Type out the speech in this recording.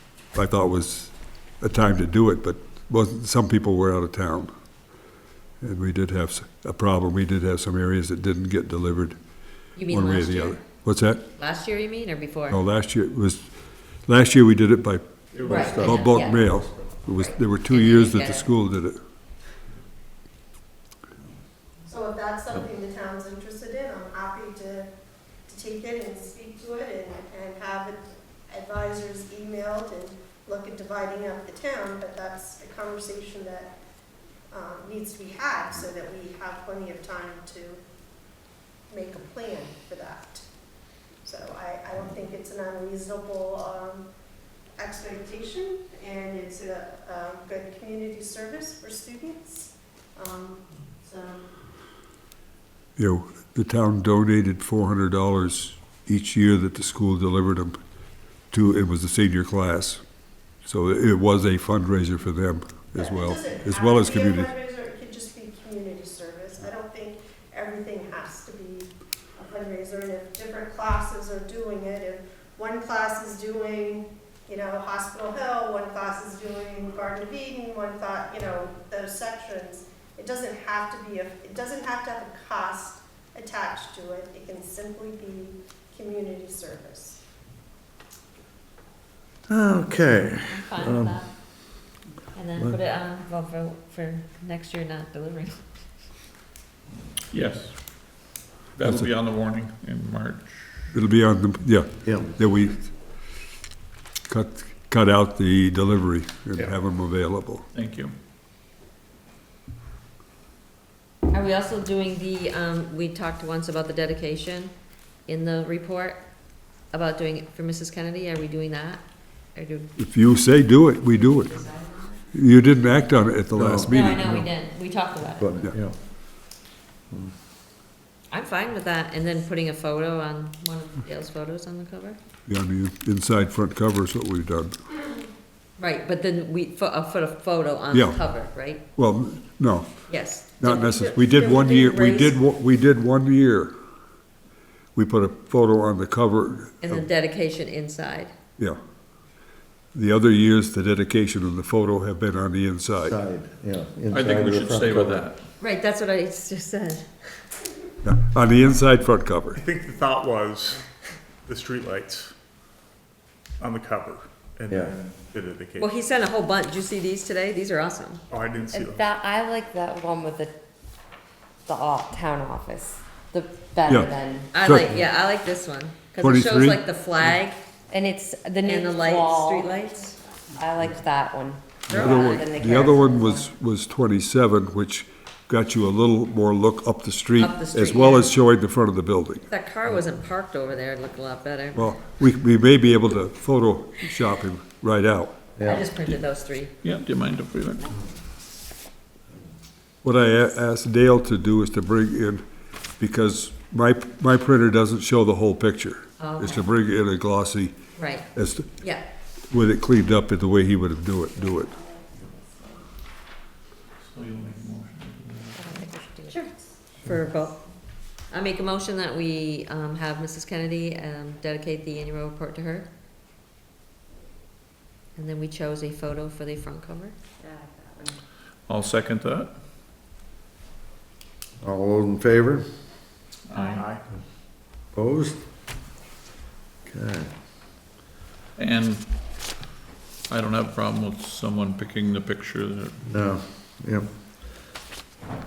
I thought was a time to do it, but wasn't, some people were out of town. And we did have s- a problem, we did have some areas that didn't get delivered You mean one way or last the year? other. What's that? Last year, you mean, or before? No, last year it was, last year we did it by Right, bu- yeah, bulk yeah. mail. It was, there were two And then years you that the get it. school did it. So if that's something the town's interested in, I'm happy to, to take it and speak to it and, and have advisors emailed and look at dividing up the town, but that's a conversation that, um, needs to be had so that we have plenty of time to make a plan for that. So I, I don't think it's an unreasonable, um, expectation and it's a, a good community service for students. Um, so You know, the town donated four hundred dollars each year that the school delivered them to, it was the senior class. So it was a fundraiser for them as But it well, doesn't as have well to as be a community. fundraiser, It could just be community service. I don't think everything has to be a fundraiser, and if different classes are doing it, if one class is doing, you know, Hospital Hill, one class is doing Garden of Eden, one thought, you know, those sections, it doesn't have to be a, it doesn't have to have a cost attached to it. It can simply be community service. Okay, I'm fine Um, with that. And then put it on, well, for, for next year not delivering. Yes. That's it. That'll be on the warning in March. It'll be on the, yeah, yeah, that we cut, cut out the delivery and Yeah. have them available. Thank you. Are we also doing the, um, we talked once about the dedication in the report, about doing it for Mrs. Kennedy, are we doing that? Or do? If you say do it, we do it. You didn't act on it at the No. last No, I meeting. know, we didn't, we talked about it. but, Yeah. yeah, I'm fine with that, and then putting a photo on, one of Dale's photos on the cover. Yeah, I mean, inside front cover is what we've done. Right, but then we, put a photo- photo on the Yeah. cover, right? Well, no, Yes. Not Didn't we necessarily, do- we did didn't one do year, we raise did, one- we did one year. We put a photo on the cover, And then dedication inside. yeah. The other years, the dedication and the photo have been on the inside. side, yeah. I inside think we the should front stay with cover. that. Right, that's what I just said. Yeah, On the inside front cover, I think the thought was the streetlights on the cover and Yeah. then the dedication. Well, he sent a whole bunch. Did you see these today? These are awesome. Oh, I didn't see And them. That, I like that one with the, the o- town office, the better Yeah. than, I Sure. like, yeah, I like this one. Cause it shows 23? like the flag and it's the and new the lights, street wall. lights. I liked that one. The other one- Than the other one kerosene was, was twenty-seven, which got you a little more look up the street, Up the as street, well yeah. as showing the front of the building. That car wasn't parked over there. It looked a lot better. Well, we, we may be able to Photoshop him right out. I Yeah, just printed those three. Yeah, do you mind if we went? What I a- asked Dale to do is to bring in, because my, my printer doesn't show the whole picture. Is to bring in a glossy, Right, as, to- yeah. with it cleaned up in the way he would have do it, do it. Sure. For both. I make a motion that we, um, have Mrs. Kennedy, um, dedicate the annual report to her. And then we chose a photo for the front cover. I'll second that. all those in favor, Aye. opposed? Okay, And I don't have a problem with someone picking the picture that now, yep.